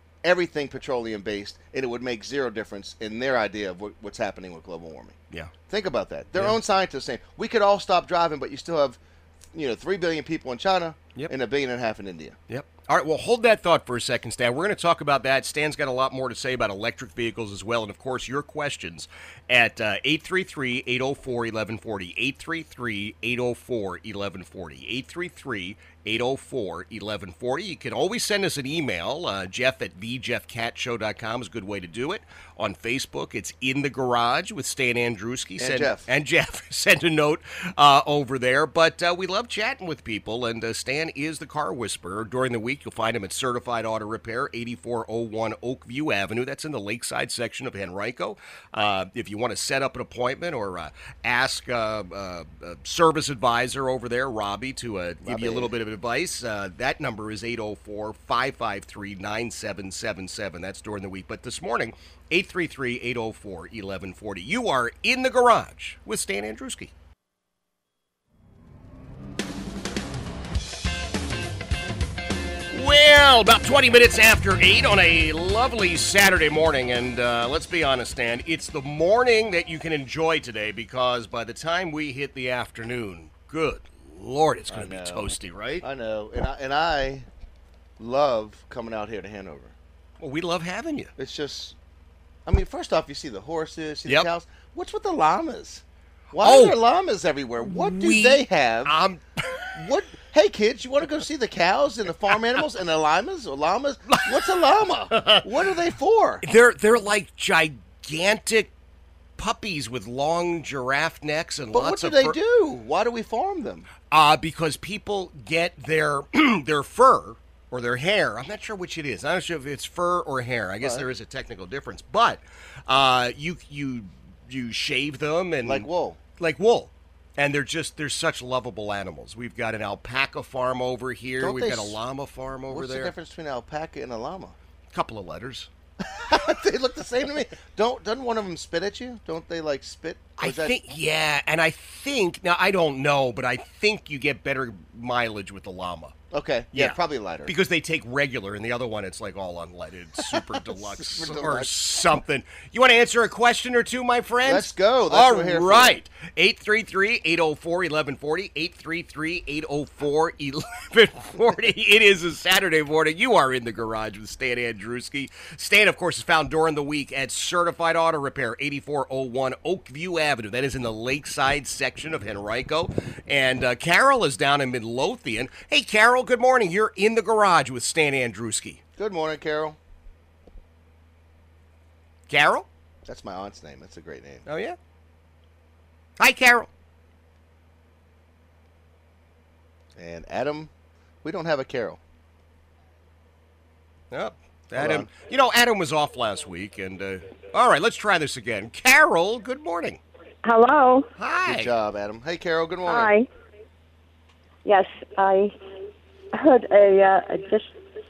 everything petroleum based and it would make zero difference in their idea of what, what's happening with global warming yeah, Think about that. Their own scientists saying we could all stop driving, but you still have, you know, three billion people in China Yep. and a billion and a half in India. Yep. All right. Well, hold that thought for a second, Stan. We're going to talk about that. Stan's got a lot more to say about electric vehicles as well. And, of course, your questions at uh, 833 804 1140. 833 804 1140. 833 804 1140. You can always send us an email. Uh, Jeff at thejeffcatshow.com is a good way to do it. On Facebook, it's In the Garage with Stan Andrewski. And Jeff. and Jeff sent a note uh, over there. But uh, we love chatting with people, and uh, Stan is the car whisperer. During the week, you'll find him at Certified Auto Repair, 8401 Oakview Avenue. That's in the Lakeside section of Henrico. Uh, if you want to set up an appointment or uh, ask uh, uh, a service advisor over there, Robbie, to uh, give you a little bit of advice, uh, that number is 804 553 9777. That's during the week. But this morning, 833 804 1140. You are in the garage with Stan Andruski. Well, about 20 minutes after 8 on a lovely Saturday morning. And uh, let's be honest, Stan, it's the morning that you can enjoy today because by the time we hit the afternoon, good Lord, it's going to be toasty, right? I know, and I and I love coming out here to Hanover. well, we love having you. It's just, I mean, first off, you see the horses, see Yep. the cows. What's with the llamas? Why Oh. are there llamas everywhere? What do We- they have? Um, what? Hey kids, you want to go see the cows and the farm animals and the llamas or llamas? What's a llama? What are they for? They're they're like gigantic puppies with long giraffe necks and But what lots do of they fur. do? Why do we farm them? Uh, because people get their their fur or their hair. I'm not sure which it is. I'm not sure if it's fur or hair. I guess there is a technical difference, but uh, you you you shave them and Like wool. like wool. And they're just they're such lovable animals. We've got an alpaca farm over here. Don't We've they got a s- llama farm over What's there. the difference between alpaca and a llama? Couple of letters. they look the same to me. Don't doesn't one of them spit at you? Don't they like spit? Or I is that- think yeah, and I think now I don't know, but I think you get better mileage with the llama. Okay. Yeah, probably lighter. Because they take regular, and the other one, it's like all unleaded, super deluxe, Super or deluxe. something. You want to answer a question or two, my friend? Let's go. That's All what we're here for. right. 833 804 1140. 833 804 1140. It is a Saturday morning. You are in the garage with Stan Andruski. Stan, of course, is found during the week at Certified Auto Repair, 8401 Oakview Avenue. That is in the lakeside section of Henrico. And uh, Carol is down in Midlothian. Hey, Carol, good morning. You're in the garage with Stan Andruski. Good morning, Carol. Carol? That's my aunt's name. That's a great name. Oh, yeah. Hi, Carol. And Adam, we don't have a Carol. Yep. Adam, on. you know, Adam was off last week, and uh, all right, let's try this again. Carol, good morning. Hello. Hi. Good job, Adam. Hey, Carol. Good morning. Hi. Yes, I heard a uh, I just